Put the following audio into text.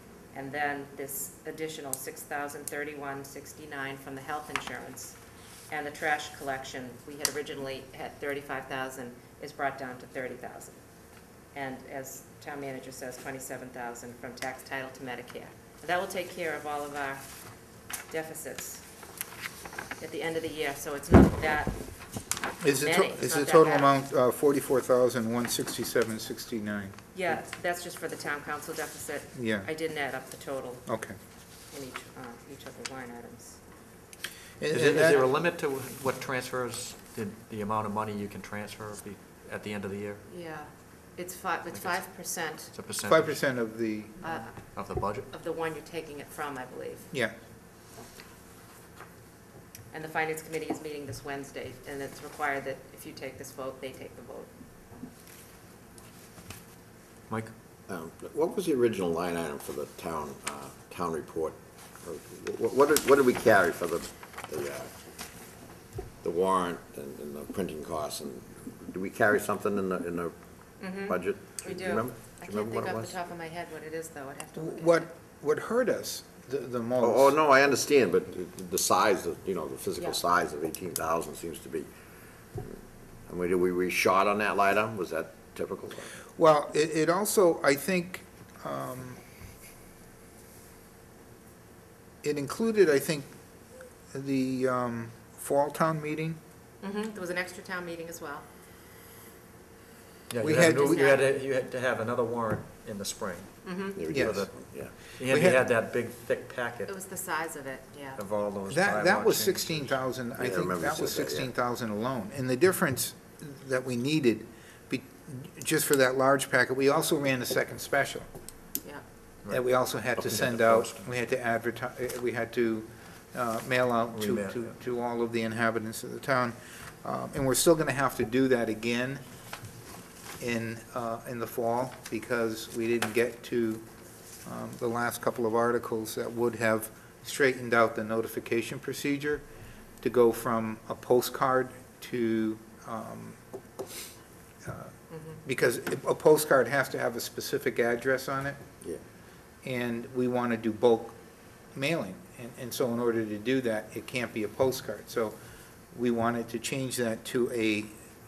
And then this additional six thousand thirty-one sixty-nine from the health insurance. And the trash collection, we had originally had thirty-five thousand, is brought down to thirty thousand. And as town manager says, twenty-seven thousand from tax title to Medicare. And That will take care of all of our deficits at the end of the year, so it's not that Is the, Many, to- it's is not the that total bad. amount uh, 44,167.69? Yeah, that's just for the town council deficit. Yeah. I didn't add up the total Okay. in each, uh, each of the line items. And- Is and it- is there a that- limit to what transfers, the, the amount of money you can transfer be- at the end of the year? Yeah, it's five, it's Okay. five percent uh, It's a Five percentage percent of the, of of the budget? the one you're taking it from, I believe. yeah, And the finance committee is meeting this Wednesday, and it's required that if you take this vote, they take the vote. Mike? Um, What was the original line item for the town, uh, town report? Or wh- What did, what did we carry for the, the, uh, the warrant and and the printing costs? And do we carry something in the, in the budget? Mm-hmm. We you do. remember- I can't Do you remember think what it off the was? top of my head what it is, though. I'd have to look at it. what, what hurt us the the Oh, oh, most. no, I understand, but the- the size of, you know, the physical Yeah. size of eighteen thousand seems to be, I mean, did we, we shot on that line item? Was that typical? Mm-hmm. Well, it, it also, I think, um, it included, I think, the um, fall town meeting. Mhm, there was an extra town meeting as well. Yeah, We you had, had- to- we- you had, to- you had to have another warrant in the spring. Yeah, we did. Yes. Yeah. And you had- had that big thick packet It was the size of it, yeah. Oh. of all those bylaw That, that was changes. 16,000, Yeah, I I think remember you that was said that, yeah. 16,000 alone. And the difference that we needed, be- just for that large packet, we also ran a second special. Yeah. that we also had Up to to the send out, post. we had to advertise, we had to uh, mail out to, Remail, to, yeah. to all of the inhabitants of the town. Uh, And we're still gonna have to do that again in, uh, in the fall, because we didn't get to um, the last couple of articles that would have straightened out the notification procedure to go from a postcard to, um, uh, because a postcard has to have a specific address on it Yeah. and we want to do bulk mailing. And, and so in order to do that, it can't be a postcard. So we wanted to change that to a